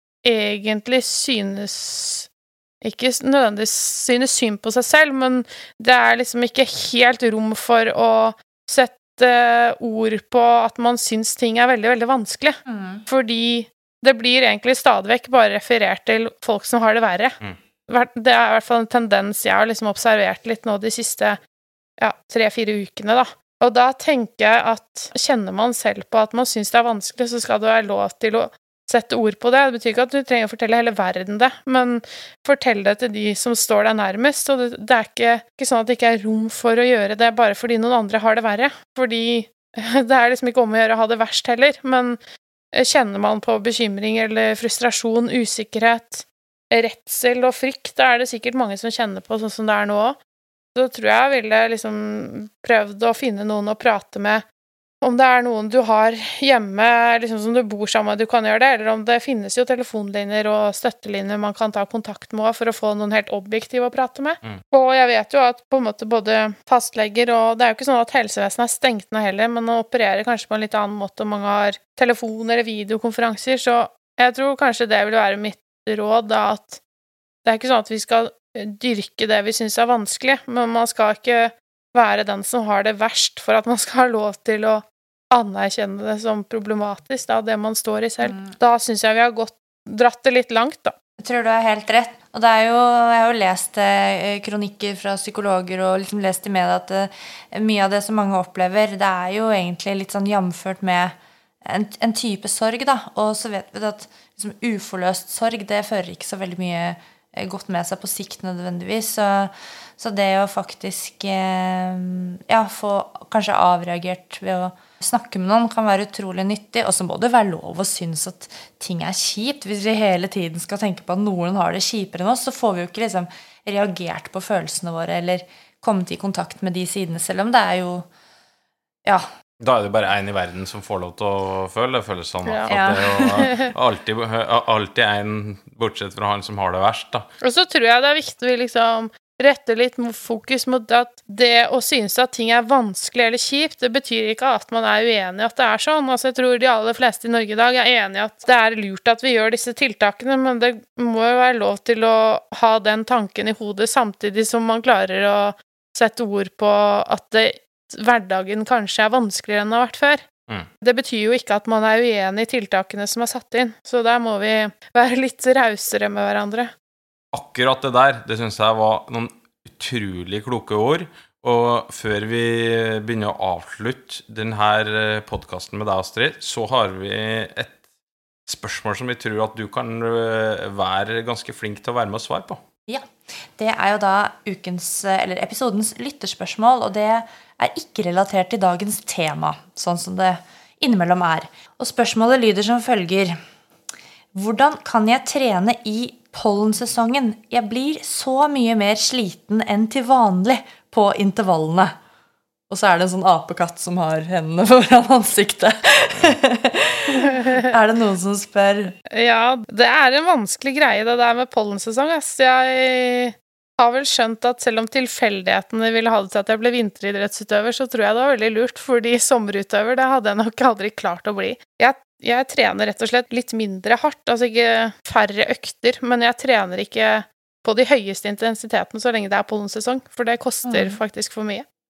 egentlig synes Ikke nødvendigvis synes synd på seg selv, men det er liksom ikke helt rom for å sette ord på at man syns ting er veldig, veldig vanskelig. Mm. Fordi det blir egentlig stadig vekk bare referert til folk som har det verre. Mm. Det er i hvert fall en tendens jeg har liksom observert litt nå de siste ja, tre-fire ukene, da. Og da tenker jeg at kjenner man selv på at man syns det er vanskelig, så skal det være lov til å sette ord på det. Det betyr ikke at du trenger å fortelle hele verden det, men fortell det til de som står deg nærmest. Og det, det er ikke, ikke, sånn at det ikke er rom for å gjøre det bare fordi noen andre har det verre. Fordi det er liksom ikke om å gjøre å ha det verst heller, men kjenner man på bekymring eller frustrasjon, usikkerhet, redsel og frykt, da er det sikkert mange som kjenner på sånn som det er nå òg så tror jeg jeg ville liksom prøvd å finne noen å prate med. Om det er noen du har hjemme liksom som du bor sammen med, du kan gjøre det, eller om det finnes jo telefonlinjer og støttelinjer man kan ta kontakt med for å få noen helt objektive å prate med. Mm. Og jeg vet jo at på en måte både fastleger og Det er jo ikke sånn at helsevesenet er stengt ned heller, men man opererer kanskje på en litt annen måte, og mange har telefon- eller videokonferanser, så jeg tror kanskje det vil være mitt råd, da, at det er ikke sånn at vi skal dyrke det vi syns er vanskelig, men man skal ikke være den som har det verst, for at man skal ha lov til å anerkjenne det som problematisk, da, det man står i selv. Mm. Da syns jeg vi har gått, dratt det litt langt, da. Jeg tror du har helt rett. Og det er jo, jeg har jo lest eh, kronikker fra psykologer og liksom lest i media at eh, mye av det som mange opplever, det er jo egentlig litt sånn jamført med en, en type sorg, da. Og så vet vi at liksom, uforløst sorg, det fører ikke så veldig mye godt med seg på sikt nødvendigvis. Så, så det å faktisk eh, ja, få kanskje avreagert ved å snakke med noen kan være utrolig nyttig. Og så må det være lov å synes at ting er kjipt. Hvis vi hele tiden skal tenke på at noen har det kjipere enn oss, så får vi jo ikke liksom reagert på følelsene våre eller kommet i kontakt med de sidene, selv om det er jo ja, da er det bare én i verden som får lov til å føle. Det føles sånn. Ja. At det er jo alltid, alltid en, bortsett fra han som har det verst, da. Og så tror jeg det er viktig å liksom rette litt fokus mot at det å synes at ting er vanskelig eller kjipt, det betyr ikke at man er uenig i at det er sånn. Altså, jeg tror de aller fleste i Norge i dag er enig i at det er lurt at vi gjør disse tiltakene, men det må jo være lov til å ha den tanken i hodet samtidig som man klarer å sette ord på at det, hverdagen kanskje er vanskeligere enn den har vært før. Mm. Det betyr jo ikke at man er uenig i tiltakene som er satt inn, så der må vi være litt rausere med hverandre. Akkurat det der, det syns jeg var noen utrolig kloke ord. Og før vi begynner å avslutte denne podkasten med deg, Astrid, så har vi et spørsmål som vi tror at du kan øh, være ganske flink til å være med og svare på. Ja. Det er jo da ukens, eller episodens lytterspørsmål, og det er ikke relatert til dagens tema, sånn som det innimellom er. Og spørsmålet lyder som følger Hvordan kan jeg trene i pollensesongen? Jeg blir så mye mer sliten enn til vanlig på intervallene. Og så er det en sånn apekatt som har hendene foran ansiktet. er det noen som spør? Ja, det er en vanskelig greie, det der med pollensesong. Ass. Jeg har vel skjønt at selv om tilfeldighetene ville ha det til at jeg ble vinteridrettsutøver, så tror jeg det var veldig lurt, fordi sommerutøver, det hadde jeg nok aldri klart å bli. Jeg, jeg trener rett og slett litt mindre hardt, altså ikke færre økter, men jeg trener ikke på de høyeste intensitetene så lenge det er pollensesong, for det koster Mm. faktisk for mye.